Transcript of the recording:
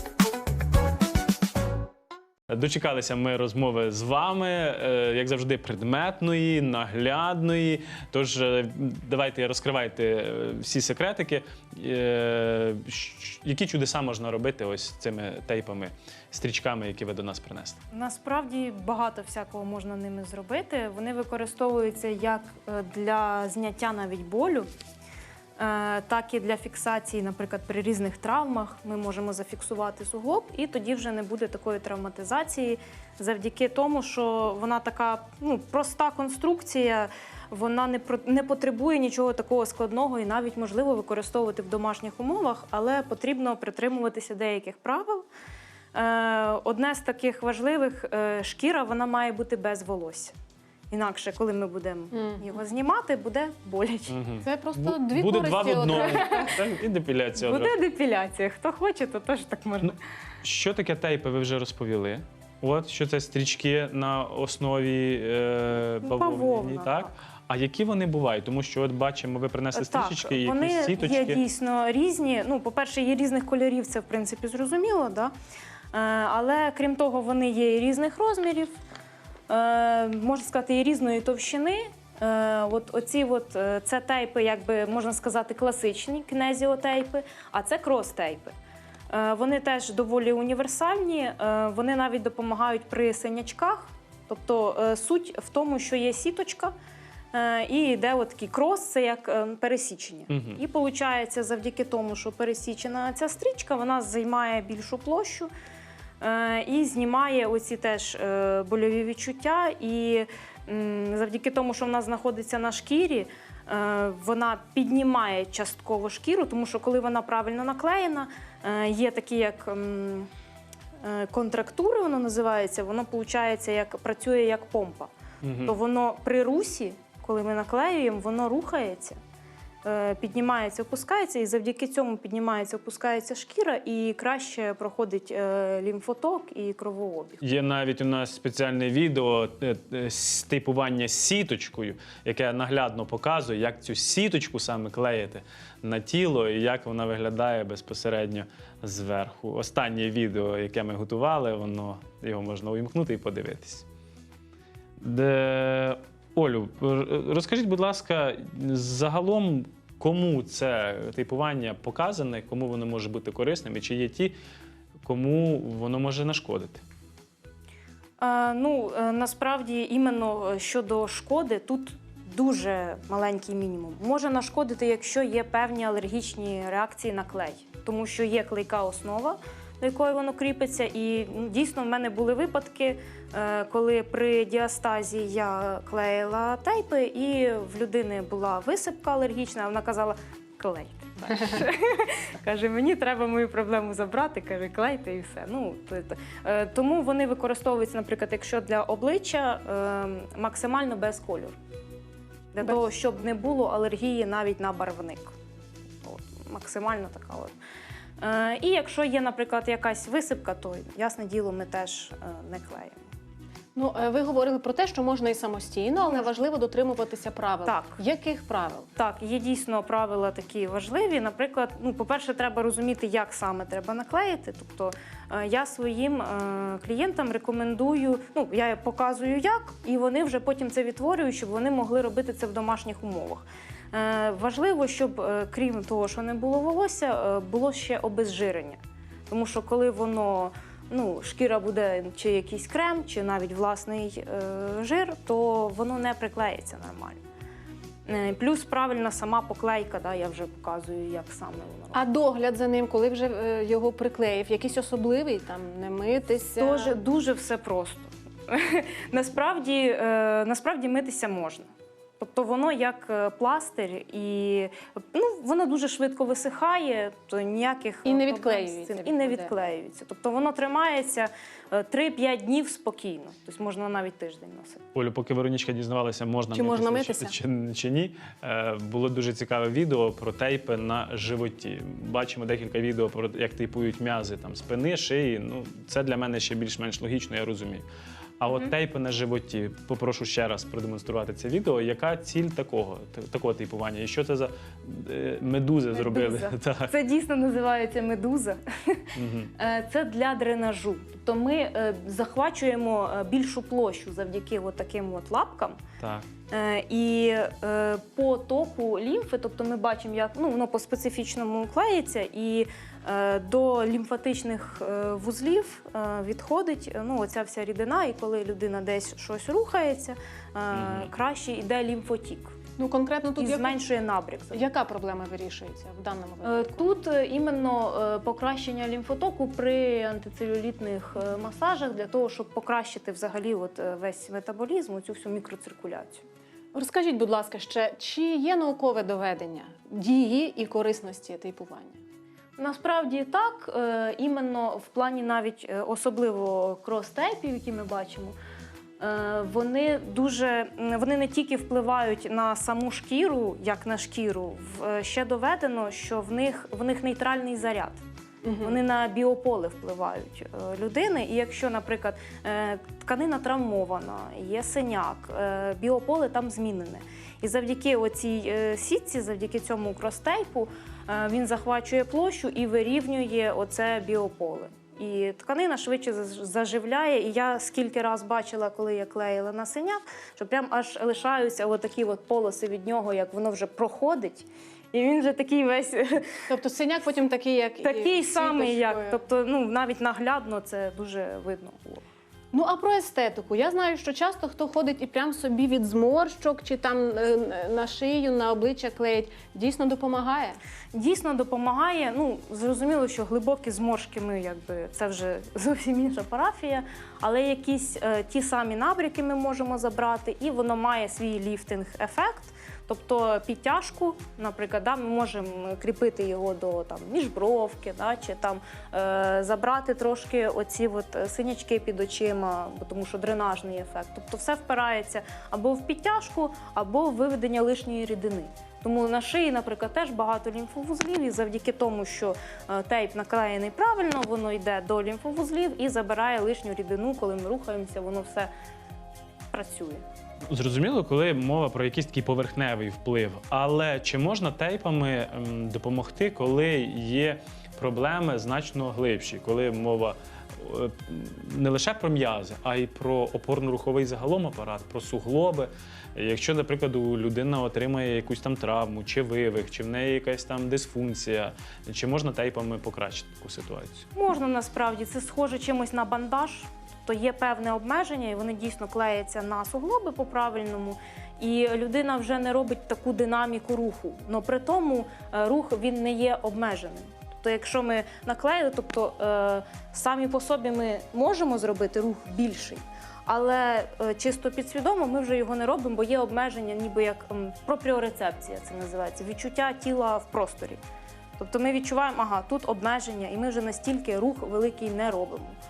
Дочекалися ми розмови з вами, е, як завжди, предметної, наглядної. Тож е, давайте розкривайте е, всі секретики. Які чудеса можна робити ось цими тейпами, стрічками, які ви до нас принесли? Насправді багато всякого можна ними зробити. Вони використовуються як для зняття навіть болю, так і для фіксації, наприклад, при різних травмах. Ми можемо зафіксувати суглоб, і тоді вже не буде такої травматизації завдяки тому, що вона така ну, проста конструкція. Вона не не потребує нічого такого складного і навіть можливо використовувати в домашніх умовах, але потрібно притримуватися деяких правил. Е, Одне з таких важливих е, шкіра вона має бути без волосся. Інакше, коли ми будемо Мгм. його знімати, буде боляче. Мгм. Це просто Бу- дві Буде користі два в одному. одразу. Так, І депіляція одразу. Буде депіляція. Хто хоче, то теж так можна. Ну, Що таке тейпи, ви вже розповіли. От що це стрічки на основі е, Ну, бавовни, бавовна, так? так. А які вони бувають? Тому що от бачимо, ви принесли Так, стрічечки, вони якісь сіточки. є дійсно різні. Ну, по-перше, є різних кольорів, це в принципі зрозуміло, да? Е, але крім того, вони є і різних розмірів, можна сказати, і різної товщини. Е, от оці от, е, це тейпи, якби можна сказати, класичні кнезіотейпи, а це крос-тейпи. Е, Вони теж доволі універсальні, е, вони навіть допомагають при синячках. Тобто е, суть в тому, що є сіточка, е, і йде от такий крос, це як е, пересічення. Мгм. І виходить, завдяки тому, що пересічена ця стрічка, вона займає більшу площу е, і знімає оці теж е, больові відчуття. І завдяки тому, що вона знаходиться на шкірі, е, вона піднімає частково шкіру, тому що коли вона правильно наклеєна, е, є такі як. е, Контрактури воно називається, воно виходить, як працює як помпа. Мгм. То воно при русі, коли ми наклеюємо, воно рухається, е, піднімається, опускається, і завдяки цьому піднімається, опускається шкіра, і краще проходить е, лімфоток і кровообіг. Є навіть у нас спеціальне відео е, е, типування сіточкою, яке наглядно показує, як цю сіточку саме клеїти на тіло і як вона виглядає безпосередньо зверху. Останнє відео, яке ми готували, воно його можна увімкнути і подивитись. Де... Олю, розкажіть, будь ласка, загалом, кому це типування показане, кому воно може бути корисним, і чи є ті, кому воно може нашкодити? Е, ну, е, насправді, іменно е, щодо шкоди, тут дуже маленький мінімум. Може нашкодити, якщо є певні алергічні реакції на клей, тому що є клейка основа, до якої воно кріпиться. І ну, дійсно в мене були випадки, е, коли при діастазі я клеїла тейпи, і в людини була висипка алергічна, а вона казала клейте. Каже, мені треба мою проблему забрати, каже, клейте і все. Ну, Е, Тому вони використовуються, наприклад, якщо для обличчя е, максимально без кольору. Для Без. того, щоб не було алергії навіть на барвник. От, максимально така от. Е, І якщо є, наприклад, якась висипка, то ясне діло, ми теж е, не клеїмо. Ну, е, ви говорили про те, що можна і самостійно, але важливо дотримуватися правил. Так. Яких правил? Так, є дійсно правила такі важливі. Наприклад, ну, по-перше, треба розуміти, як саме треба наклеїти. Тобто е, я своїм е, клієнтам рекомендую, ну я показую як, і вони вже потім це відтворюють, щоб вони могли робити це в домашніх умовах. Е, важливо, щоб е, крім того, що не було волосся, е, було ще обезжирення. Тому що коли воно ну, шкіра буде чи якийсь крем, чи навіть власний жир, то воно не приклеїться нормально. Плюс правильна сама поклейка, да, я вже показую, як саме воно. А догляд за ним, коли вже його приклеїв, якийсь особливий, там не митися. Дуже, дуже все просто. насправді, насправді митися можна. Тобто воно як е, пластир, і ну, воно дуже швидко висихає, то ніяких І не відклеюється І не відклеюється. Тобто воно тримається е, 3-5 днів спокійно. Тобто можна навіть тиждень носити. Олю, поки Веронічка дізнавалася, можна Чи можна митися? Чи, чи, чи ні, е, було дуже цікаве відео про тейпи на животі. Бачимо декілька відео про як тейпують м'язи там спини, шиї. Ну це для мене ще більш-менш логічно, я розумію. А от тейпи на животі, попрошу ще раз продемонструвати це відео. Яка ціль такого, такого тейпування? І що це за е, медузи зробили? Медуза. Так. Це дійсно називається медуза. Е, Це для дренажу. Тобто ми е, захвачуємо більшу площу завдяки от таким от лапкам. так. І по току лімфи, тобто ми бачимо, як ну, воно по специфічному клеїться, і до лімфатичних е, вузлів е, відходить е, ну, оця вся рідина, і коли людина десь щось рухається, е, краще йде лімфотік Ну конкретно тут і яка, зменшує набряк. яка проблема вирішується в даному Е, випадку? Тут е, іменно е, покращення лімфотоку при антицелюлітних е, масажах для того, щоб покращити взагалі от е, весь метаболізм, цю всю мікроциркуляцію. Розкажіть, будь ласка, ще чи є наукове доведення дії і корисності тейпування? Насправді так, е, іменно в плані навіть е, особливо крос-тейпів, які ми бачимо, е, вони дуже вони не тільки впливають на саму шкіру, як на шкіру, ще доведено, що в них в них нейтральний заряд. Вони на біополе впливають людини. І якщо, наприклад, тканина травмована, є синяк, біополе там змінене. І завдяки оцій сітці, завдяки цьому кростейпу, він захвачує площу і вирівнює оце біополе. І тканина швидше заж- заживляє. І я скільки раз бачила, коли я клеїла на синяк, що прям аж лишаються отакі от полоси від нього, як воно вже проходить. І він вже такий весь Тобто синяк потім такий, як і Такий самий, як тобто, ну навіть наглядно це дуже видно. було. Ну а про естетику. Я знаю, що часто хто ходить і прям собі від зморщок чи там е, на шию, на обличчя клеїть, дійсно допомагає. Дійсно допомагає. Ну зрозуміло, що глибокі зморшки ми якби це вже зовсім інша парафія, але якісь е, ті самі набряки ми можемо забрати, і воно має свій ліфтинг-ефект. Тобто підтяжку, наприклад, да, ми можемо кріпити його до там міжбровки, да, чи там е, забрати трошки оці от синячки під очима, тому що дренажний ефект. Тобто все впирається або в підтяжку, або в виведення лишньої рідини. Тому на шиї, наприклад, теж багато лімфовузлів, і завдяки тому, що е, тейп наклеєний правильно, воно йде до лімфовузлів і забирає лишню рідину, коли ми рухаємося, воно все працює. Зрозуміло, коли мова про якийсь такий поверхневий вплив. Але чи можна тейпами ем, допомогти, коли є проблеми значно глибші, коли мова е, не лише про м'язи, а й про опорно-руховий загалом апарат, про суглоби. Якщо, наприклад, людина отримає якусь там травму, чи вивих, чи в неї якась там дисфункція, чи можна тейпами покращити таку ситуацію? Можна насправді це схоже чимось на бандаж, то є певне обмеження, і вони дійсно клеяться на суглоби по правильному. І людина вже не робить таку динаміку руху. Но при тому е, рух він не є обмеженим. Тобто, якщо ми наклеїли, тобто е, самі по собі ми можемо зробити рух більший. Але е, чисто підсвідомо ми вже його не робимо, бо є обмеження, ніби як пропріорецепція, це називається відчуття тіла в просторі. Тобто ми відчуваємо, ага, тут обмеження, і ми вже настільки рух великий не робимо.